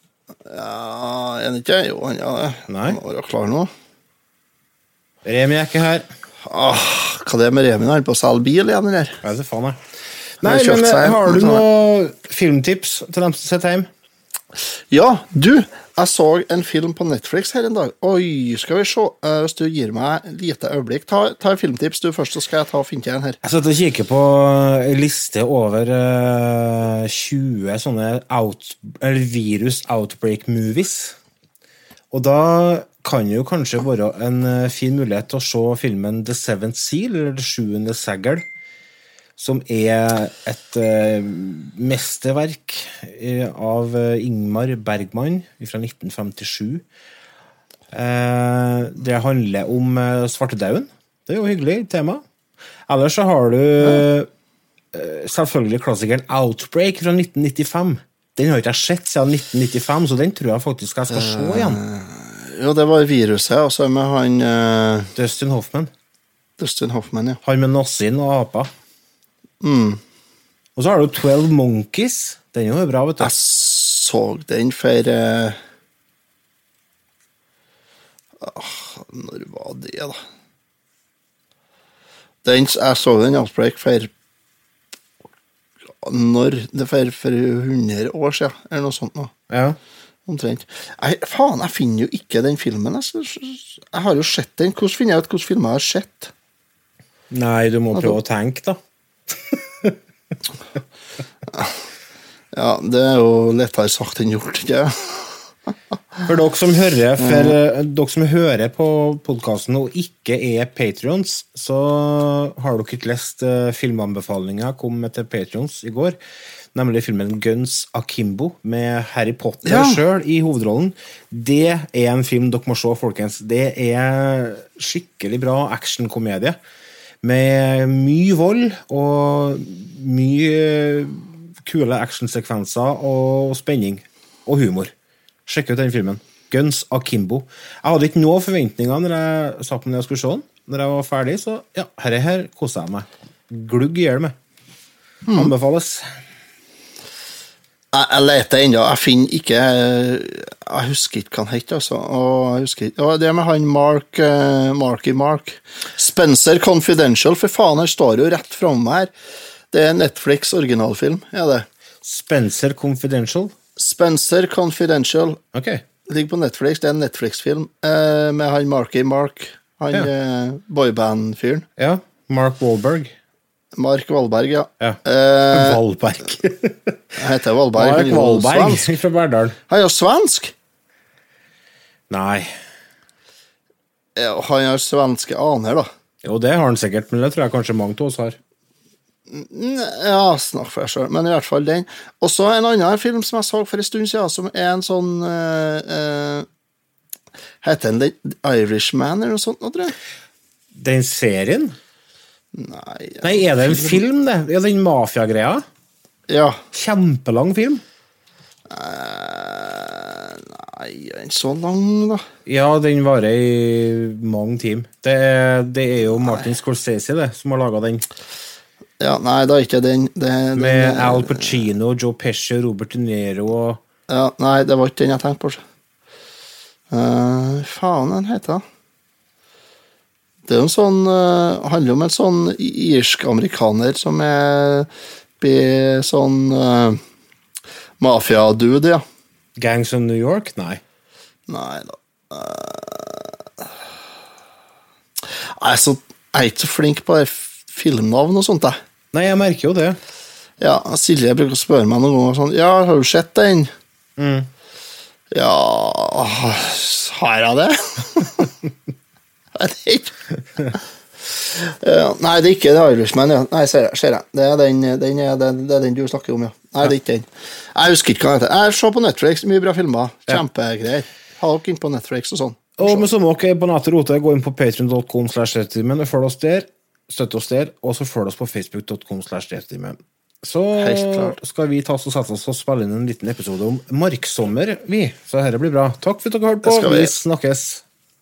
Ja, er han ikke? Jo, han er det. Nei. Han må være klar nå. Remi er ikke her. Ah, hva det er med Remin? Er han på å selge bil igjen, eller? Jeg vet ikke faen, jeg. Nei, kjøpt men seg en- har du noen filmtips til dem som sitter hjemme? Ja, du! Jeg så en film på Netflix her en dag. Oi, skal vi se. Eh, Hvis du gir meg et lite øyeblikk Ta, ta en filmtips, du først, så skal jeg ta og finne til en her. Jeg satt og altså, kikker på ei liste over eh, 20 sånne out, eller virus outbreak-movies. Og da kan det jo kanskje være en eh, fin mulighet til å se filmen The Seventh Seal, eller Det sjuende segl, som er et eh, mesterverk eh, av eh, Ingmar Bergman fra 1957. Eh, det handler om eh, svartedauden. Det er jo hyggelig tema. Ellers så har du eh, selvfølgelig klassikeren Outbreak fra 1995. Den har ikke jeg sett siden 1995, så den tror jeg faktisk jeg skal se igjen. Jo, det var viruset, og så med han eh, Dustin Hoffman. Dustin Hoffman, ja. Han med nazien og apa. Og så har du Twelve Monkeys. Den er jo bra, vet du. Jeg så den for eh, ah, Når var det, da? Den, jeg så den i Outbreak for Når? Det for, for 100 år siden, eller noe sånt. Nå. Ja. Omtrent. Jeg, faen, jeg finner jo ikke den filmen. Jeg, synes- jeg har jo sett den. Hvordan finner jeg ut hvilke filmer jeg har sett? Nei, du må prøve å tenke, da. Ja, Det er jo lettere sagt enn gjort. ikke For dere som hører, for, eh, dere som hører på podkasten og ikke er patrions, så har dere ikke lest eh, filmanbefalinga jeg kom med til patrions i går. Nemlig filmen Guns Akimbo med Harry Potter Ja. sjøl i hovedrollen. Det er en film dere må se, folkens. Det er skikkelig bra actionkomedie. Med mye vold og mye kule actionsekvenser og spenning. Og humor. Sjekk ut den filmen. Guns Akimbo. Jeg hadde ikke noen forventninger når jeg satt meg ned og skulle se den. Når jeg var ferdig, så ja, herre her koser jeg meg. Glugg i hjel med. Anbefales. Jeg, jeg leter ennå. Jeg finner ikke eh, Jeg husker ikke hva han het, altså. Og jeg husker ikke. Og det med han Mark eh, Marky Mark. Spencer Confidential, for faen, her står jo rett framme her. Det er Netflix originalfilm, er det. Spencer Confidential. Spencer Confidential Ok. ligger på Netflix. Det er en Netflix-film eh, med han Marky Mark, han Ja. eh, boyband-fyren. Ja. Mark Wahlberg. Mark Valberg, ja. Ja. Eh, Wahlberg. jeg heter Valberg. Mark han er jo Wahlberg svensk. fra Verdal. Han er jo svensk! Nei. Ja, Han har svenske aner, da. Jo, det har han sikkert, men det tror jeg kanskje mange av oss har. Ja, snakk for deg sjøl, men i hvert fall den. Og så en annen film som jeg så for en stund siden, som er en sånn eh, eh, Heter den The Irishman eller noe sånt? nå, tror jeg? Den serien? Nei ja. Nei, er det en film, det? Ja, den mafiagreia? ja. Kjempelang film. Eh, nei, er den så lang, da? Ja, den varer i mange timer. Det, er- det er jo Martin Scorsese det, som har laga den, Ja, Nei, det er ikke den. Det, den eh, med Al Pacino, Joe Pesci, Robert De Niro og ja, Nei, det var ikke den jeg tenkte på. Uh, faen, den heter det? Det er jo en sånn, eh, handler om en sånn irsk-amerikaner som er blir sånn uh, mafia-dude, ja. Gangs of New York? Nei. Nei da Eh, Jeg er, så, jeg er ikke så flink på det f- filmnavn og sånt, jeg. Nei, jeg merker jo det. Ja, Silje bruker å spørre meg noen ganger sånn Ja, har du sett den? Mm. Ja Har jeg det? jeg vet ikke. Ja, nei, det er ikke The Irishman. Ja. Nei, ser jeg. Ser jeg. Det, er den, den er, det, det er den du snakker om, ja. Nei, det er ikke den. Jeg husker ikke hva den heter. Jeg ser på Netflix. Mye bra filmer. Kjempegreier. Ha dere inn på Netflix og sånn. Og med samme dere er på nettet roter, gå inn på patreon.com slash rettimen og følg oss der. Støtt oss der, og så følg oss på facebook.com slash rettimen. Så Helt klart. skal vi ta oss og sette oss og spille inn en liten episode om marksommer, vi. Så dette blir bra. Takk for at dere hørte på. Det skal Vi vi. snakkes.